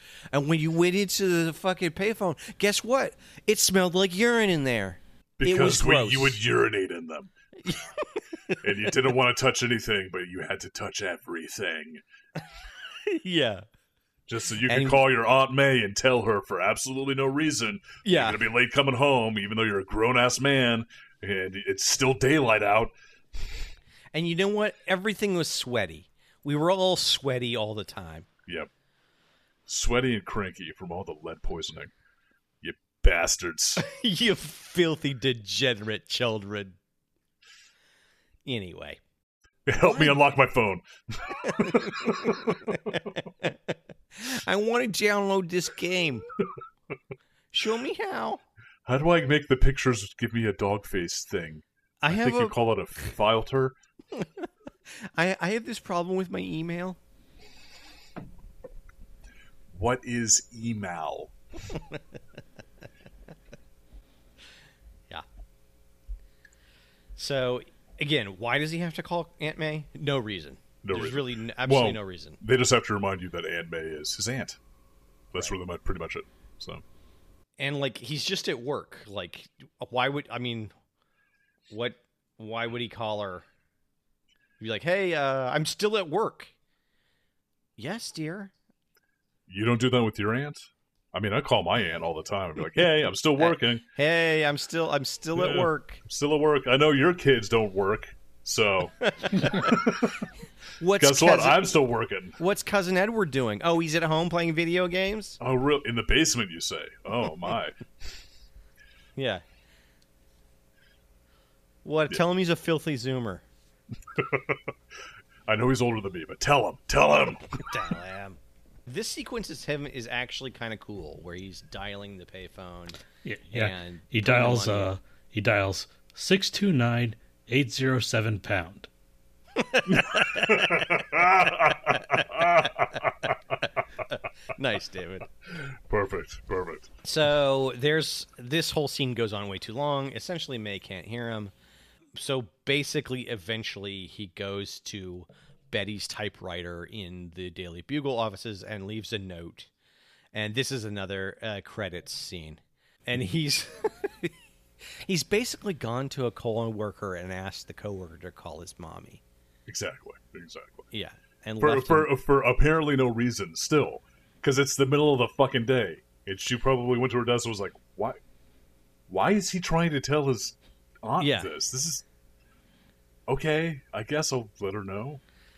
And when you went into the fucking payphone, guess what? It smelled like urine in there. Because it was we, gross. you would urinate in them. and you didn't want to touch anything, but you had to touch everything. yeah. Just so you could And- call your Aunt May and tell her for absolutely no reason Yeah. You're gonna be late coming home, even though you're a grown ass man, and it's still daylight out. And you know what? Everything was sweaty. We were all sweaty all the time. Yep. Sweaty and cranky from all the lead poisoning. You bastards. you filthy degenerate children. Anyway. Help me unlock my phone. I want to download this game. Show me how. How do I make the pictures give me a dog face thing? I I have think a, you call it a filter. I, I have this problem with my email. What is email? So again, why does he have to call Aunt May? No reason. No There's reason. really n- absolutely Well, no reason. They just have to remind you that Aunt May is his aunt. That's really mu- pretty much it. So And like he's just at work. Like why would I mean what why would he call her? Be like, "Hey, uh, I'm still at work." Yes, dear. you don't do that with your aunt. I mean, I call my aunt all the time. I'm like, hey, I'm still working. Hey, I'm still I'm still at Yeah. work. I'm still at work. I know your kids don't work, so What's guess what? cousin, I'm still working. what's cousin Edward doing? Oh, he's at home playing video games? Oh, real in the basement, you say? Oh my. Yeah. What? Tell him he's a filthy zoomer. I know he's older than me, but tell him, tell him. Damn. This sequence is him is actually kind of cool, where he's dialing the payphone. Yeah, yeah. And he put them dials. on- Uh, he dials six two nine eight zero seven pound. Nice, David. Perfect, perfect. So there's this whole scene goes on way too long. Essentially, May can't hear him. So basically, eventually, he goes to Betty's typewriter in the Daily Bugle offices and leaves a note. And this is another uh, credits scene. And he's he's basically gone to a coworker and asked the coworker to call his mommy. Exactly, exactly. Yeah, and for left for, him- for apparently no reason still because it's the middle of the fucking day and she probably went to her desk and was like why why is he trying to tell his aunt Yeah. this this is okay i guess i'll let her know